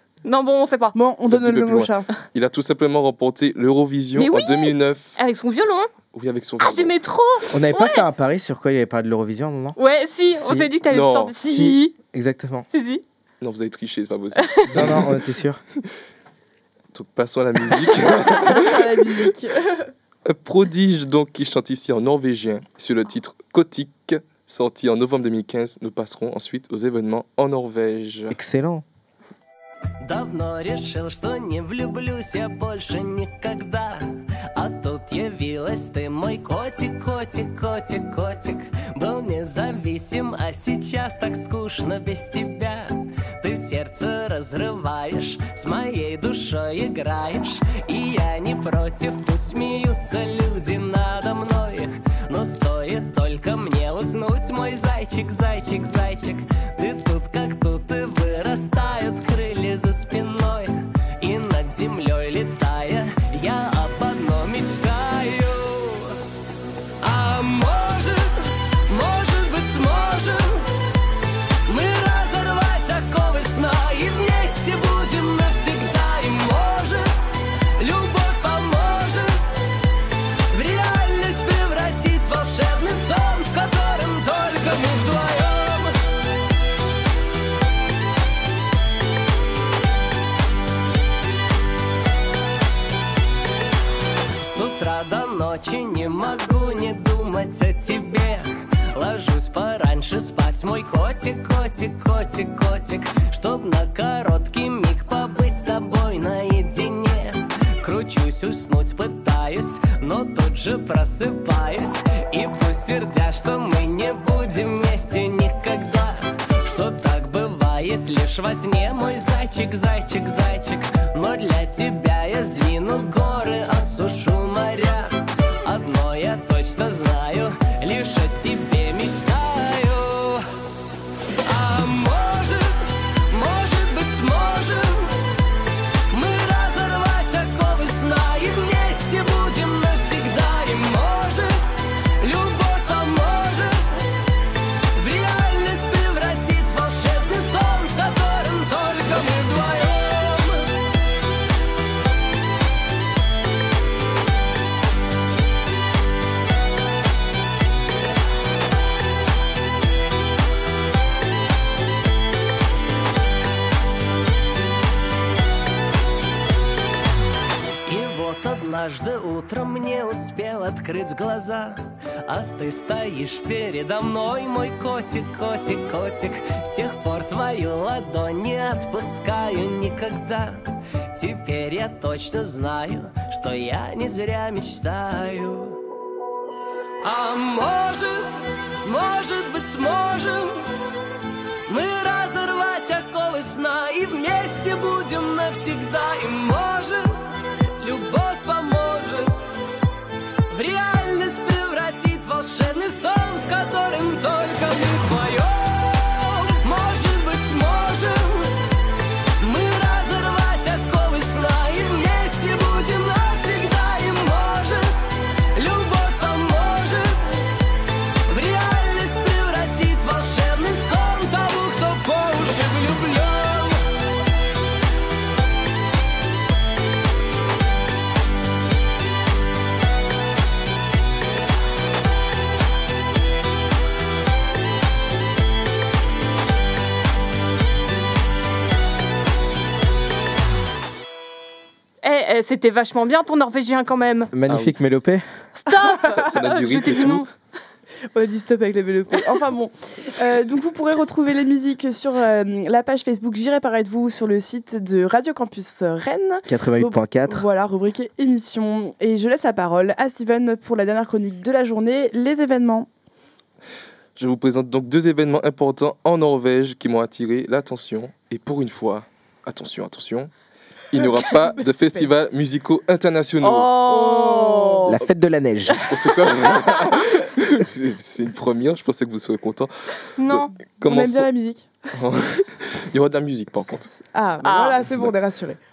Non, bon, on sait pas. Bon, on C'est un donne petit le peu mot au plus chat. Il a tout simplement remporté l'Eurovision Mais oui en 2009. Avec son violon Oui, avec son Ah, violon. j'aimais trop On n'avait pas fait un pari sur quoi il avait parlé de l'Eurovision, non Ouais, si, on Si. s'est dit que t'allais Non. me sortir. Si. Exactement. si, si. Non, vous avez triché, c'est pas possible. Non, non, on était sûr. Donc, passons à la musique. Ah, la musique. Un prodige donc qui chante ici en norvégien sur le titre Kotik, sorti en novembre 2015. Nous passerons ensuite aux événements en Norvège. Excellent. Давно решил, что не влюблюсь я больше никогда А тут явилась ты, мой котик, котик, котик, котик Был независим, а сейчас так скучно без тебя Ты сердце разрываешь, с моей душой играешь И я не против, пусть смеются люди надо мной Но стоит только мне уснуть, мой зайчик, зайчик, зайчик Ты тут как тут и вырастают крылья за спиной И над землей летая, я об одном мечтаю А может, может быть сможем мы разорвать оковы сна и вместе будем навсегда И может, любовь поможет в реальность превратить волшебный сон, в котором только мы вдвоем. С утра до ночи не могу не думать о тебе Ложусь пораньше спать, мой котик, котик, котик, котик Чтоб на короткий миг побыть с тобой наедине Кручусь, уснуть пытаюсь, но тут же просыпаюсь И пусть твердя, что мы не будем вместе никогда Что так бывает лишь во сне, мой зайчик, зайчик, зайчик Но для тебя я сдвину горы, осушу моря Одно я точно знаю, лишь о тебе мечтаю А может, может быть сможем Мы разорвать оковы сна и вместе будем навсегда И может, любовь поможет в реальность превратить волшебный сон, в котором только мы вдвоем. И вот однажды утром мне успел открыть глаза А ты стоишь передо мной, мой котик, котик, котик С тех пор твою ладонь не отпускаю никогда Теперь я точно знаю, что я не зря мечтаю А может, может быть сможем мы разорвать оковы сна и вместе будем навсегда И может, любовь поможет В реальность превратить волшебный сон, в котором только мы вдвоем Может быть сможем мы разорвать оковы сна И вместе будем навсегда И может, любовь поможет в реальность превратить волшебный сон того, кто по уши влюблен. Eh, eh, c'était vachement bien ton norvégien quand même. Magnifique mélopée. Stop Ça, ça date du Je rythme t'ai et dit non. tout. On a dit stop avec les vélos. Enfin bon. Euh, donc vous pourrez retrouver les musiques sur euh, la page Facebook J'irai parler de vous sur le site de Radio Campus Rennes. 88.4. Voilà, rubriqué émission. Et je laisse la parole à Steven pour la dernière chronique de la journée, les événements. Je vous présente donc deux événements importants en Norvège qui m'ont attiré l'attention. Et pour une fois, attention, attention, il n'y aura pas de festivals musicaux internationaux. Oh. Oh La fête de la neige. Pour ce temps- C'est- C'est une première, je pensais que vous serez content. Non. On aime bien Commençons. la musique. Il y aura de la musique par contre. Ah, bah Ah. voilà, c'est bon, on est rassurés.